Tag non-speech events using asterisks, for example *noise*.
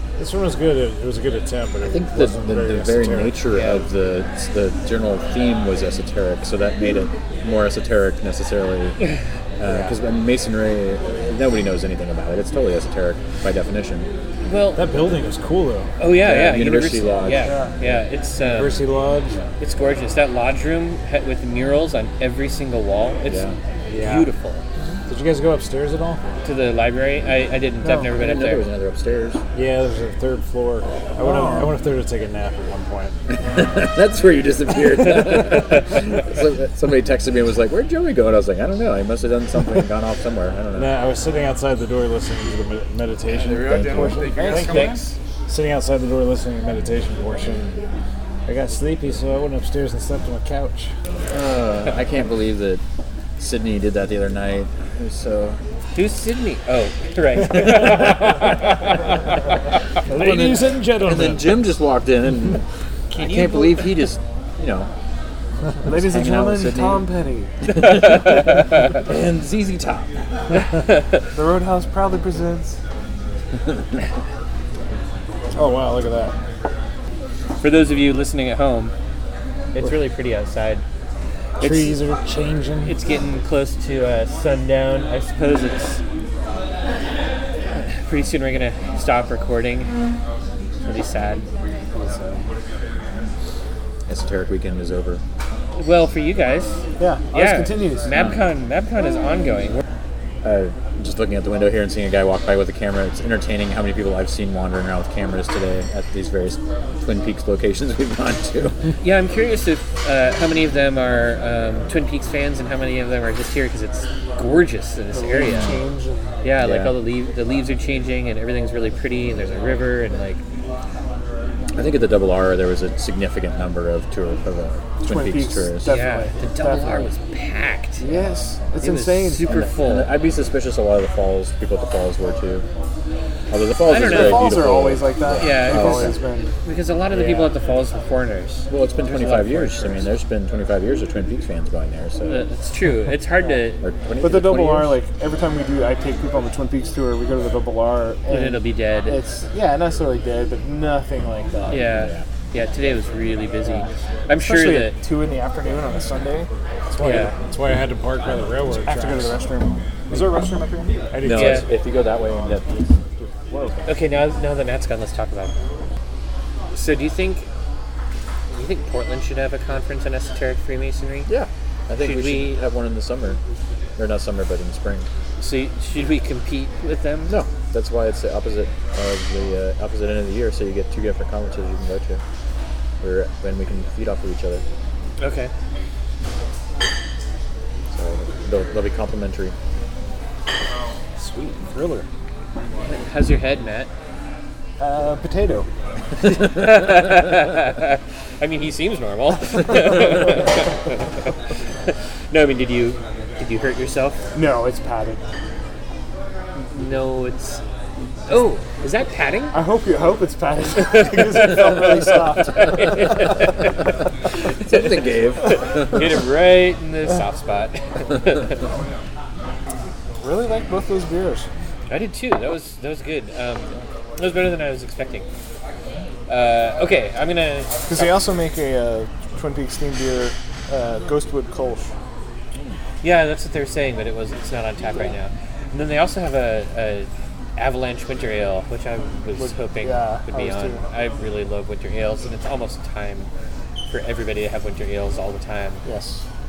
This one was good. It, it was a good attempt, but it I think the, wasn't the, very the very esoteric. nature Yeah. of the the general theme was esoteric, so that made it more esoteric *laughs* necessarily. uh, Because masonry, nobody knows anything about it. It's totally esoteric by definition. well. That building is cool though. Oh yeah, yeah, Yeah, University Lodge. Yeah, yeah, it's um, Mercy Lodge. It's gorgeous. That lodge room ha- with murals on every single wall. It's Yeah. beautiful. Did you guys go upstairs at all? To the library, I, I didn't. I've never been I up didn't know there there. was another upstairs. Yeah, there's a third floor. I went, up, I went up there to take a nap at one point. *laughs* That's where you *laughs* disappeared. So- Somebody texted me and was like, "Where'd Joey go?" And I was like, "I don't know. He must have done something, gone off somewhere. I don't know." No, I was sitting outside the door listening to the med- meditation. portion. Thanks. Sitting outside the door listening to the meditation portion. I got sleepy, so I went upstairs and slept on a couch. Uh, I can't believe that Sydney did that the other night. It was so Who's Sydney? Oh, *laughs* right. Ladies and gentlemen, And then Jim just walked in, and I you can't believe he just, you know, Ladies and hanging out with gentlemen, Tom Petty. and ZZ Top. The Roadhouse proudly presents. *laughs* oh wow, look at that. For those of you listening at home, it's really pretty outside. Trees are changing. It's getting close to uh, sundown. I suppose it's pretty soon we're gonna stop recording. Really sad. Esoteric weekend is over. Well, for you guys, Yeah, ours yeah. continues. MabCon, MabCon is ongoing. Uh, just looking at the window here and seeing a guy walk by with a camera. It's entertaining how many people I've seen wandering around with cameras today at these various Twin Peaks locations *laughs* we've gone to. Yeah, I'm curious if uh, how many of them are um, Twin Peaks fans and how many of them are just here because it's gorgeous in this area. Yeah, like Yeah. all the leaves, the leaves are changing and everything's really pretty and there's a river and like I think at the Double R there was a significant number of tour of uh, Twin, Twin Peaks, Peaks. tourists. Def- yeah, Definitely, the double R definitely. was packed. Yes, it's It was insane. Oh. super full. And I'd be suspicious a lot of the falls, people at the falls were too. Although the falls I don't is know. very the falls are beautiful. always like that. Yeah, They've it's- always been. because a lot of the people at the falls were foreigners. Well, it's been There's a lot of 25 years. I foreigners. mean, there's been 25 years of Twin Peaks fans going there. So, Uh, it's true. It's hard to. or 20, But the 20 double R, years. like every time we do, I take people on the Twin Peaks tour. We go to the double R, And it'll and be dead. it's yeah, not necessarily dead, but nothing like that. Yeah, yeah. Today was really busy. I'm Especially sure that. at two in the afternoon on a Sunday. That's why, yeah. that's why I had to park by the railroad I have tracks. to go to the restroom. Is there a restroom up here? I do No, too. it's- if you go that way, and that, close. Okay, now now that Matt's gone, let's talk about it. So, do you think do you think Portland should have a conference on esoteric Freemasonry? Yeah, I think Should we, we- should have one in the summer, or not summer, but in spring. So, should we compete with them? No, that's why it's the opposite of the uh, opposite end of the year. So you get two different conferences you can go to, where when we can feed off of each other. Okay. So they'll, they'll be complimentary. Sweet thriller. How's your head, Matt? Uh, potato. *laughs* I mean, he seems normal. *laughs* no, I mean, did you did you hurt yourself? No, it's padded. No, it's. Oh, is that padding? I hope you hope it's padded *laughs* because it felt really *laughs* soft. Something gave. Hit him right in the soft spot. Really like both those beers. I did too. That was that was good. Um, that was better than I was expecting. Uh, okay, I'm gonna. Because they also make a uh, Twin Peaks themed beer, uh, Ghostwood Kolsch. Yeah, that's what they were saying, but it was it's not on tap right now. And then they also have a, a Avalanche Winter Ale, which I was hoping yeah, would I be was on. too. I really love winter ales, and it's almost time for everybody to have winter ales all the time. Yes.